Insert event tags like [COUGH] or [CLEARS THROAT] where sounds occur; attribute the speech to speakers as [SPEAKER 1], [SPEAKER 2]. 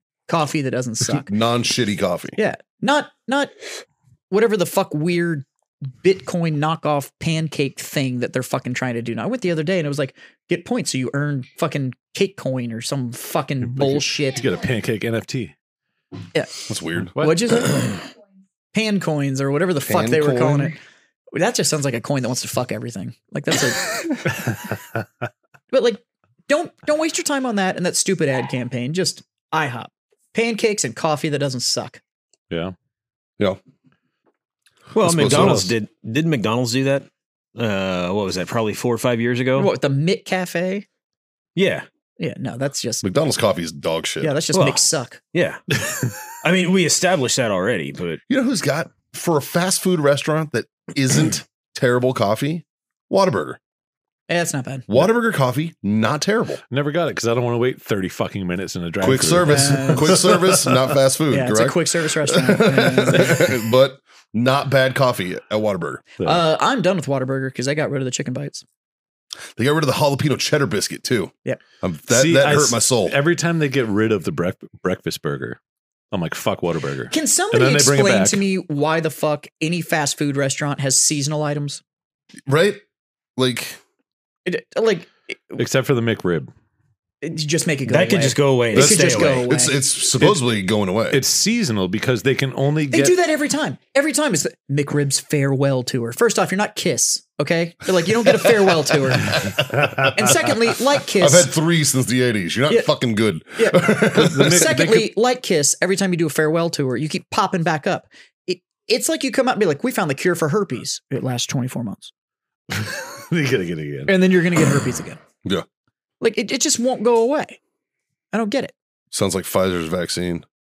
[SPEAKER 1] coffee that doesn't suck.
[SPEAKER 2] Non shitty coffee.
[SPEAKER 1] Yeah. Not not whatever the fuck weird Bitcoin knockoff pancake thing that they're fucking trying to do now. I went the other day and it was like, get points so you earn fucking cake coin or some fucking bullshit.
[SPEAKER 3] You get a pancake NFT.
[SPEAKER 2] That's weird.
[SPEAKER 3] What?
[SPEAKER 1] What'd
[SPEAKER 3] [CLEARS THROAT]
[SPEAKER 1] you say? Pan coins or whatever the fuck they were
[SPEAKER 2] Pancoin?
[SPEAKER 1] calling it. Well, That just sounds like a coin that wants to fuck everything. Like that's a
[SPEAKER 3] [LAUGHS]
[SPEAKER 1] But like don't don't waste your time on that and that stupid ad campaign. Just IHOP. Pancakes and coffee that doesn't suck.
[SPEAKER 3] Yeah.
[SPEAKER 4] Well,
[SPEAKER 2] I suppose so.
[SPEAKER 4] McDonald's did. Did McDonald's do that? Uh, what was that? Probably four or five years
[SPEAKER 3] Oh.
[SPEAKER 4] ago.
[SPEAKER 1] What with the Mitt Cafe?
[SPEAKER 4] Yeah,
[SPEAKER 1] Yeah, no, that's just
[SPEAKER 2] McDonald's coffee is dog shit.
[SPEAKER 1] Yeah, that's just
[SPEAKER 4] Well.
[SPEAKER 1] Mick suck.
[SPEAKER 4] [LAUGHS] yeah. I mean, we established that already, but
[SPEAKER 2] You know who's got for a fast food restaurant that isn't [CLEARS THROAT] terrible coffee? Whataburger.
[SPEAKER 1] Yeah, that's not bad.
[SPEAKER 2] Whataburger coffee, not terrible.
[SPEAKER 3] Never got it because I don't want to wait 30 fucking minutes in a drive
[SPEAKER 2] Quick service.
[SPEAKER 1] Uh,
[SPEAKER 2] [LAUGHS] quick service, not fast food,
[SPEAKER 1] yeah, it's a
[SPEAKER 2] correct? [LAUGHS]
[SPEAKER 1] quick service restaurant. Yeah.
[SPEAKER 2] but not bad coffee at Whataburger.
[SPEAKER 1] uh, I'm done with Whataburger because I got rid of the chicken bites.
[SPEAKER 2] They got rid of the jalapeno cheddar biscuit too.
[SPEAKER 1] Yep.
[SPEAKER 2] Um, that
[SPEAKER 3] See,
[SPEAKER 2] that
[SPEAKER 3] I
[SPEAKER 2] hurt
[SPEAKER 3] s-
[SPEAKER 2] my soul.
[SPEAKER 3] Every time they get rid of the bref- breakfast burger, I'm like, fuck Whataburger.
[SPEAKER 1] Can somebody
[SPEAKER 3] then they bring it
[SPEAKER 1] explain
[SPEAKER 3] back.
[SPEAKER 1] to me why the fuck any fast food restaurant has seasonal items?
[SPEAKER 2] right? Like
[SPEAKER 1] It, like,
[SPEAKER 3] Except for the McRib.
[SPEAKER 1] it, just make it go.
[SPEAKER 4] that could
[SPEAKER 1] away.
[SPEAKER 4] just go away.
[SPEAKER 1] It
[SPEAKER 4] Just
[SPEAKER 1] could
[SPEAKER 4] stay
[SPEAKER 1] just
[SPEAKER 4] away.
[SPEAKER 1] go away.
[SPEAKER 2] it's it's supposedly going away.
[SPEAKER 4] [LAUGHS]
[SPEAKER 3] It's seasonal because they can only
[SPEAKER 1] they
[SPEAKER 3] get
[SPEAKER 1] do that every time. Every time it's the McRib's farewell tour. First off, you're not Kiss, okay? They're like, you don't get a farewell tour. [LAUGHS] And secondly, like
[SPEAKER 2] I've
[SPEAKER 1] Kiss,
[SPEAKER 2] had three since the eighties. You're not
[SPEAKER 1] Yeah.
[SPEAKER 2] fucking good.
[SPEAKER 1] Yeah.
[SPEAKER 3] The Mc- they
[SPEAKER 1] Secondly, like Kiss, every time you do a farewell tour, you keep popping back up. It, it's like you come out and be like, "We found the cure for herpes." It lasts twenty four months.
[SPEAKER 3] You're gonna get it again.
[SPEAKER 1] and then you're gonna get herpes again.
[SPEAKER 2] Yeah.
[SPEAKER 1] Like it, it just won't go away. I don't get it.
[SPEAKER 2] [LAUGHS] Sounds like Pfizer's vaccine.